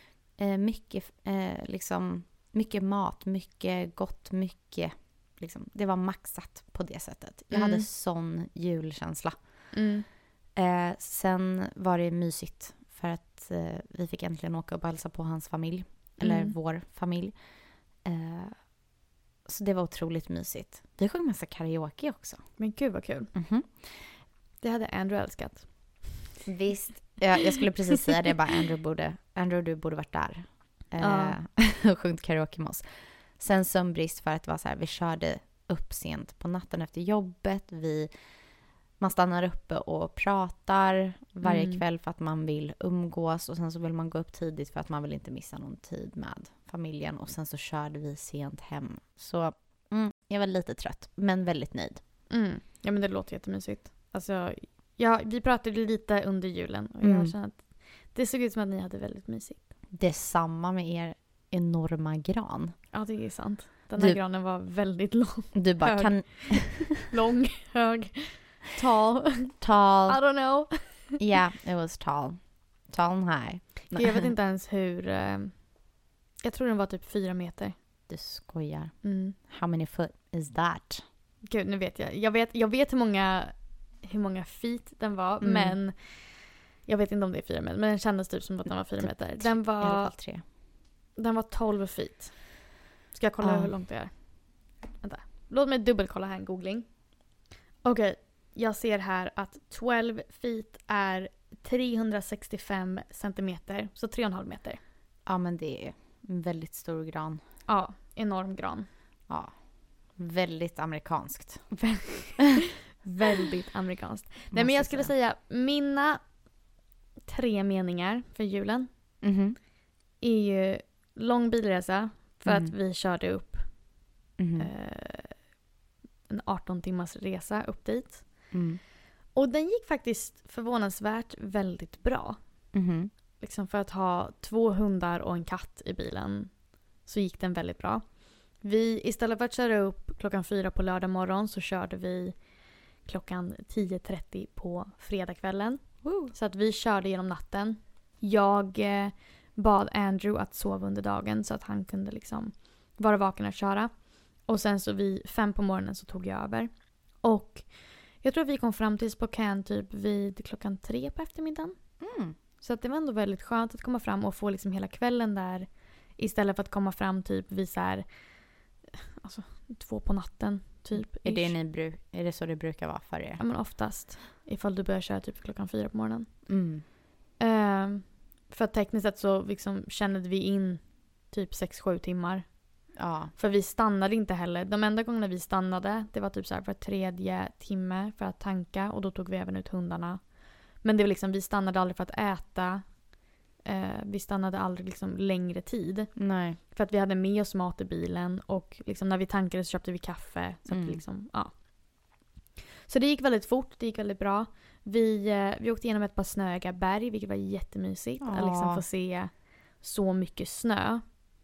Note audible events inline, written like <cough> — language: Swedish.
eh, mycket, eh, liksom, mycket mat, mycket gott, mycket. Liksom, det var maxat på det sättet. Jag Mm. hade sån julkänsla. Eh, sen var det mysigt för att eh, vi fick äntligen åka och hälsa på hans familj. Eller Mm. vår familj. Eh, så det var otroligt mysigt. Vi sjöng massa karaoke också. Men gud vad kul. Mhm. Det hade Andrew älskat. Visst. Jag, jag skulle precis säga det, bara Andrew, borde, Andrew du borde varit där. Ja. Eh, <laughs> och sjungit karaoke med oss. Sen sömnbrist för att det var så här, vi körde upp sent på natten efter jobbet. Vi, man stannar uppe och pratar varje Mm. kväll för att man vill umgås och sen så vill man gå upp tidigt för att man vill inte missa någon tid med familjen och sen så körde vi sent hem. Så mm, jag var lite trött men väldigt nöjd. Mm. Ja men det låter jättemysigt. Alltså, ja, vi pratade lite under julen och Mm. jag känner att det såg ut som att ni hade väldigt mysigt. Detsamma med er enorma gran. Ja det är sant. Den här Du- granen var väldigt <laughs> lång, Du bara, Hög. kan, lång hög, tal. I Tall. don't know. Yeah, it was tall. Tall and high. Jag <laughs> vet inte ens hur... eh, Jag tror den var typ fyra meter. Du skojar. Mm. How many foot is that? Gud, nu vet jag. Jag vet, jag vet hur, många, hur många feet den var, Mm. men jag vet inte om det är fyra meter, men den kändes typ som att den var fyra Typ meter. tre- Den I alla var, fall tre. den var 12 feet. Ska jag kolla Ja. hur långt det är? Vänta. Låt mig dubbelkolla här en googling. Okej, jag ser här att 12 feet är 365 centimeter, så 3,5 meter. Ja, men det är en väldigt stor gran. Ja, enorm gran. Ja. Väldigt amerikanskt. Väldigt amerikanskt. Nej men jag skulle säga, mina tre meningar för julen Mhm. är ju lång bilresa för att Mm. vi körde upp Mhm. eh, en 18 timmars resa upp dit. Mm. Och den gick faktiskt förvånansvärt väldigt bra. Mhm. Liksom för att ha två hundar och en katt i bilen så gick den väldigt bra. Vi, istället för att köra upp klockan fyra på lördag morgon så körde vi klockan 10.30 på fredagskvällen. Så att vi körde genom natten. Jag eh, bad Andrew att sova under dagen så att han kunde liksom vara vaken och köra. Och sen så vid fem på morgonen så tog jag över. Och jag tror att vi kom fram till Spokane typ vid klockan tre på eftermiddagen. Mm. Så att det var ändå väldigt skönt att komma fram och få liksom hela kvällen där. Istället för att komma fram typ vid så här, alltså, två på natten. Typ, Är, det ish. ni bru- är det så det brukar vara för er? Ja men oftast. Ifall du börjar köra typ klockan fyra på morgonen. Mm. Ehm, för att tekniskt sett så liksom tjänade vi in typ sex sju timmar. Ja. För vi stannade inte heller. De enda gångerna vi stannade det var typ så här var tredje timme för att tanka och då tog vi även ut hundarna. Men det var liksom, vi stannade aldrig för att äta. Eh, vi stannade aldrig liksom längre tid. Nej. För att vi hade med oss mat i bilen och liksom när vi tankade så köpte vi kaffe. Så, Mm. att liksom, ja. så det gick väldigt fort, det gick väldigt bra. Vi, eh, vi åkte igenom ett par snöiga berg vilket var jättemysigt. Att liksom Ja. få se så mycket snö.